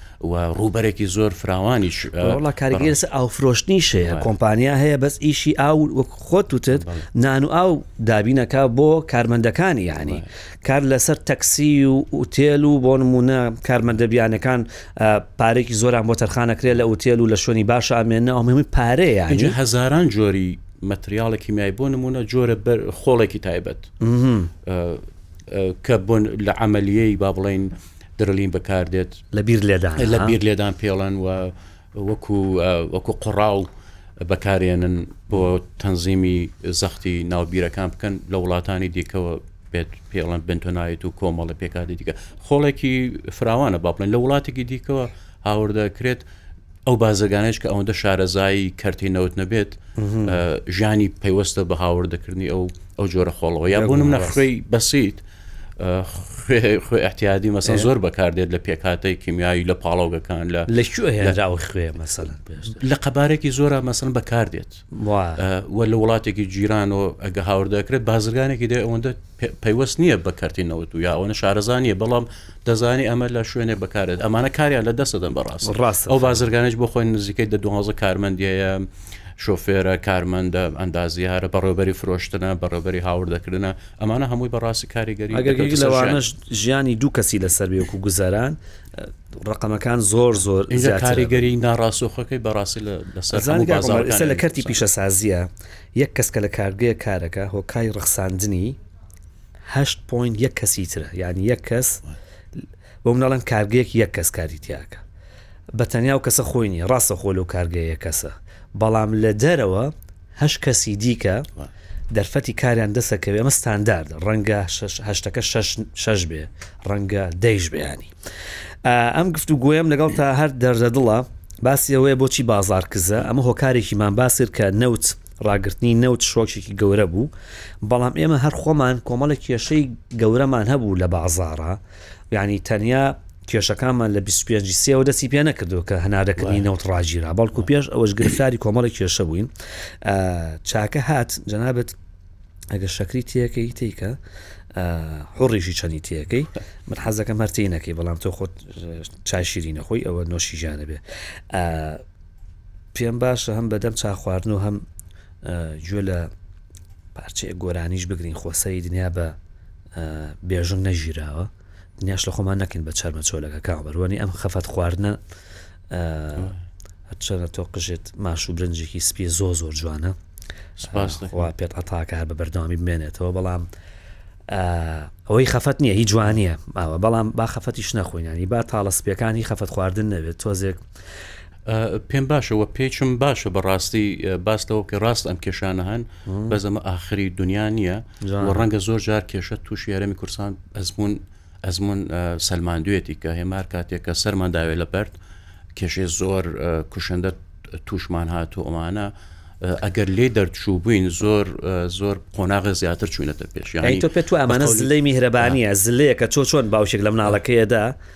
و ڕووبەرێکی زۆر فراوانیش وڵا کارگەرس ئاو فرۆشتنی شەیە کۆمپانیا هەیە بەس ئیشی ئاو وەک خۆت وتت نان و ئاو دابینەکە بۆ کارمەندەکانی یعنی کار لەسەر تەکسی و ئوتێل و بۆ نموونە کارمەندە بیانەکان پارێکی زۆران بۆ تەرخانەکرێت لە ئوتێل و لە شوێنی باش ئامێنە ئەمەمی پارەیە ئەجا هەزاران جۆری مەتریاڵە کیمیای بۆ نمونە جۆرە بەر خۆڵێکی تایبەت کە بۆن لە عملیەی با بڵین درلین بەکاردێت لە بیر لێدان لە بیر لێدان پێڵەن و وەکو وەکو قڕاو بەکارێنن بۆ تەنزیمی زەختی ناو بیرەکان بکەن لە وڵاتانی دیکەوە بێت پێڵەن بنتۆنایەت و کۆمەڵە پێکاتی دیکە خۆڵێکی فراوانە با بڵێن لە وڵاتێکی دیکەوە هاوردەکرێت ئەو بازەگانش کە ئەوەندە شارەزایی کەرتی نەوت نەبێت ژیانی پەیوەستە بە هاوردەکردنی ئەو ئەو جۆرە خۆڵەوە یا بۆ منە خوێی بەسییت خوێ احتیادی مەسە زۆر بەکاردێت لە پێکاتەی کیمیایی لە پاڵاوگەکان لە لە هێراوە خوێ مەسەن لە قەبارێکی زۆرە مەسن بەکاردێت وە لە وڵاتێکی جیران و ئەگە هاوردەکرێت بازرگانێکی دێ ئەوەندە پەیوەست نییە بە کەرتی نەوت و یاوەە شارەزانانیە بەڵام دەزانی ئەمە لە شوێنێ بەکارێت ئەمانە کاریان لە دەستدەن بەڕاست ڕاست ئەو بازرگانش بۆ خۆی نزیکەی دە دوازە کارمەندیەیە شۆفێرە کارمەندە ئەندازیارە بەڕێوبەری فرۆشتنە بەڕێوبەری هاوردەکردە ئەمانە هەمووی بە ڕاستی کاریگەری ئەگەر گرنگ لەوانەش ژیانی دوو کەسی لەسەر بێ وکو گوزەران ڕقەمەکان زۆر زۆر ئینجا کاریگەری ناڕاستۆخەکەی بەڕاستی لە لەسەرزانی بازارەکە لە کەرتی پیشەسازیە یەک کەس کە لە کارگەیە کارەکە هۆکاری ڕخساندنی هەشت پوین یەک کەسی ترە یعنی یەک کەس بۆ مناڵن کارگەیەک یەک کەس کاری تیاکە بە تەنیا و کەسە خۆی نیە ڕاستە خۆ لەو کارگەیە یەک کەسە بەڵام لە دەرەوە هەشت کەسی دیکە دەرفەتی کاریان دەسەکەوێ ئەمە ستانداردە ڕەنگە هەشتەکە شش بێ ڕەنگە دەیش بیانی ئەم گفت و گویم لەگەڵ تا هەر دەردە دڵە باسی ئەوەیە بۆچی بازار کزە ئەمە هۆکارێکیمان باسر کە نەوت ڕاگررتنی نەوت شۆکێکی گەورە بوو بەڵام ئێمە هەر خۆمان کۆمەڵە کێشەی گەورەمان هەبوو لە بازارە یانی تەنیا کێشەکانمان لە 25 سێوە دەستی پێ نەکردو کە هەناردەکردنی نەوت ڕاگیرا بەڵکو پێش ئەوەش گرفتاری کۆمەڵی کێشە بووین چاکە هات جەنابەت ئەگە شەکری تیەکەی تیکە حڕیشی چەنی تیەکەی من حەزەکەم هەرتی نەکەی بەڵام تۆ خۆت چای شیری نەخۆی ئەوە نۆشی ژیانە بێ پێم باشە هەم بەدەم چا خواردن و هەم گوێ لە پارچەیە گۆرانیش بگرین خۆسەری دنیا بە بێژنگ نەگیراوە دنیاش لە خۆمان نەکەین بە چەرمە چۆلەکە کامەروانی ئەم خەفەت خواردنە هەرچەنە تۆ قژێت ماش و برنجێکی سپی زۆ زۆر جوانە وا پێت ئەتاکە هەر بە بەردەوامی بمێنێتەوە بەڵام ئەوەی خەفەت نییە هی جوانیە ماوە بەڵام با خەفەتیش نەخۆینانی با تاڵە سپیەکانی خەفەت خواردن نەبێت تۆزێک پێم باشە وە پێچم باشە بە ڕاستی باس لەوە کە ڕاست ئەم کێشانە هەن بەس ئەمە ئاخری دنیا نییە و ڕەنگە زۆر جار کێشە تووشی هەرمی کورسان ئەزمون ئەزمون سەلماندوێتی کە هێمار کاتێک کە سەرمان داوێ لە بەرد کێشێ زۆر کوشندە تووشمان هاتو ئەمانە ئەگەر لێ دەرچوو بووین زۆر زۆر قۆناغە زیاتر چوینەتە پێشیان تۆ پێ تو ئەمانە زلەی میهرەبانیە زلەیە کە چۆ چۆن باوشێک لە مناڵەکەیەدا